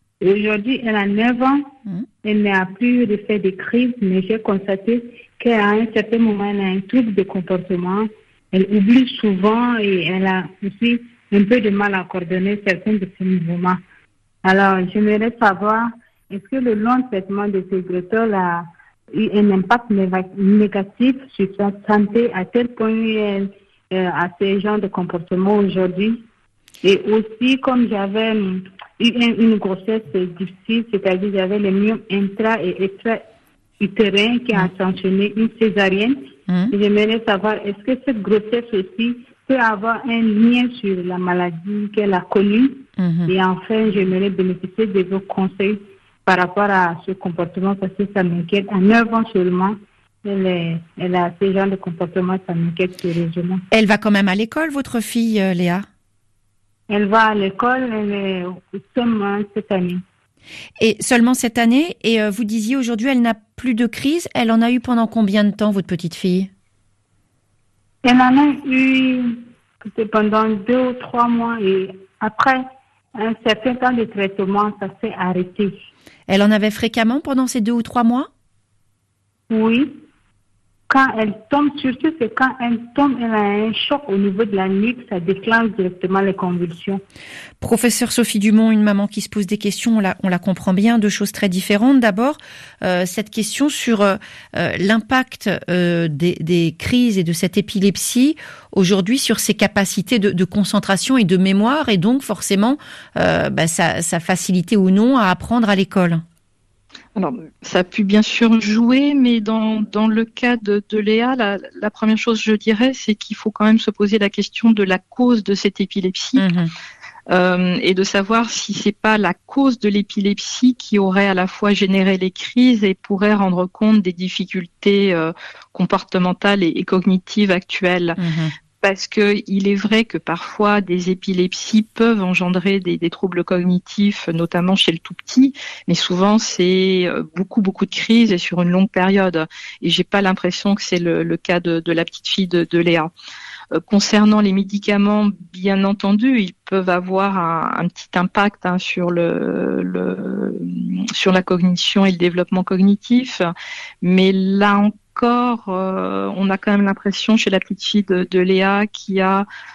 Aujourd'hui, elle a 9 ans. Hein? Elle n'a plus de fait de crise, mais j'ai constaté qu'à un certain moment, elle a un trouble de comportement. Elle oublie souvent et elle a aussi un peu de mal à coordonner certains de ses mouvements. Alors, j'aimerais savoir, est-ce que le long traitement de ces gretol a eu un impact négatif sur sa santé à tel point euh, a ces genres de comportement aujourd'hui? Et aussi, comme j'avais une, une grossesse difficile, c'est-à-dire j'avais les myome intra et extra-utérin qui a sanctionné une césarienne. Mmh. J'aimerais savoir, est-ce que cette grossesse aussi peut avoir un lien sur la maladie qu'elle a connue? Mmh. Et enfin, j'aimerais bénéficier de vos conseils par rapport à ce comportement parce que ça m'inquiète. À 9 ans seulement, elle, elle a ce genre de comportement, ça m'inquiète sérieusement. Elle va quand même à l'école, votre fille, euh, Léa? Elle va à l'école, elle est seulement cette année. Et seulement cette année? Et euh, vous disiez aujourd'hui, elle n'a plus de crise. Elle en a eu pendant combien de temps, votre petite fille? Elle en a eu pendant deux ou trois mois. Et après un certain temps de traitement, ça s'est arrêté. Elle en avait fréquemment pendant ces deux ou trois mois? Oui. Quand elle tombe, surtout c'est quand elle tombe, elle a un choc au niveau de la nuque, ça déclenche directement les convulsions. Professeur Sophie Dumont, une maman qui se pose des questions, on la, comprend bien, deux choses très différentes. D'abord, euh, cette question sur euh, euh, l'impact des, crises et de cette épilepsie aujourd'hui sur ses capacités de, concentration et de mémoire, et donc forcément bah, sa, sa facilité ou non à apprendre à l'école. Alors, ça a pu bien sûr jouer, mais dans, dans le cas de, de Léa, la, la, première chose, je dirais, c'est qu'il faut quand même se poser la question de la cause de cette épilepsie. Mhm. Euh, et de savoir si c'est pas la cause de l'épilepsie qui aurait à la fois généré les crises et pourrait rendre compte des difficultés euh, comportementales et, cognitives actuelles. Mhm parce que il est vrai que parfois des épilepsies peuvent engendrer des, troubles cognitifs, notamment chez le tout petit, mais souvent c'est euh, beaucoup beaucoup de crises et sur une longue période. Et j'ai pas l'impression que c'est le, cas de, la petite fille de, Léa. Euh, concernant les médicaments, bien entendu, ils peuvent avoir un, petit impact hein, sur le, sur la cognition et le développement cognitif, mais là encore euh, on a quand même l'impression chez la petite fille de, Léa qu'il y a